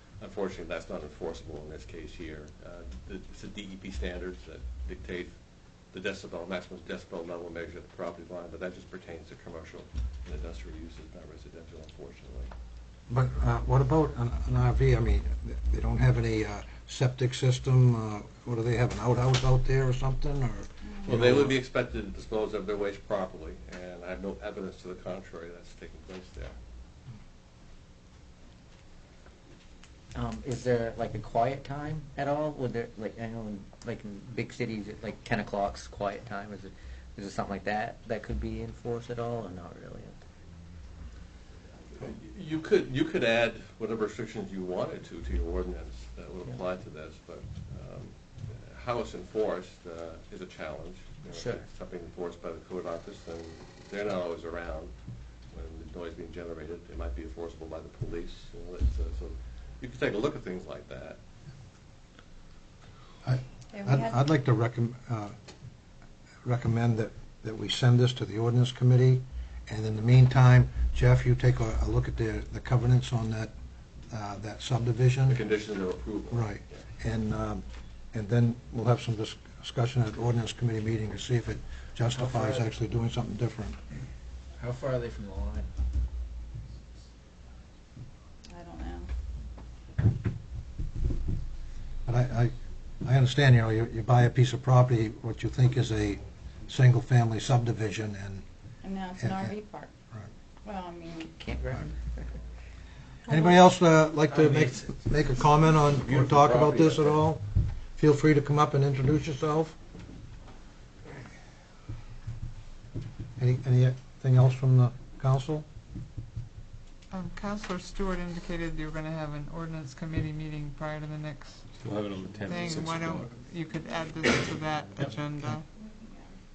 unfortunately, that's not enforceable in this case here. Uh, th- It's the DEP standards that dictate the decibel, maximum decibel level measured at the property line, but that just pertains to commercial and industrial uses, not residential, unfortunately. But uh, what about an an RV? I mean, th- they don't have any uh, septic system, uh, what do they have, an outhouse out there or something, or? Well, they would be expected to dispose of their waste properly, and I have no evidence to the contrary that's taking place there. Um, is there like a quiet time at all? Would there like I know in, like in big cities it, like ten o'clock's quiet time? Is it is it something like that that could be enforced at all or not really? You could, you could add whatever restrictions you wanted to, to your ordinance that would apply to this, but um, how it's enforced uh, is a challenge. You know, if Sure. it's Something enforced by the code office, and they're not always around when the noise being generated. It might be enforceable by the police, you know, it's, uh, so you could take a look at things like that. I- Yeah, we I'd had- I'd like to recommend, recommend that, that we send this to the ordinance committee, and in the meantime, Jeff, you take a, a look at the, the covenants on that, uh, that subdivision. The conditions of approval. Right, Yeah. and, um, and then we'll have some dis- discussion at ordinance committee meeting to see if it justifies How far- actually doing something different. How far are they from the line? I don't know. But I, I, I understand, you know, you, you buy a piece of property, what you think is a single-family subdivision, and And now it's an Yeah, yeah. RV park. Right. Well, I mean, Campground. Anybody else uh, like I to mean, make, it's- make a comment on, or beautiful talk about property, this I at think. all? Feel free to come up and introduce yourself. Any, anything else from the council? Um, Counselor Stewart indicated you were gonna have an ordinance committee meeting prior to the next We'll have it on the 10th at 6 thing. Why o'clock. don't, you could add this to that agenda,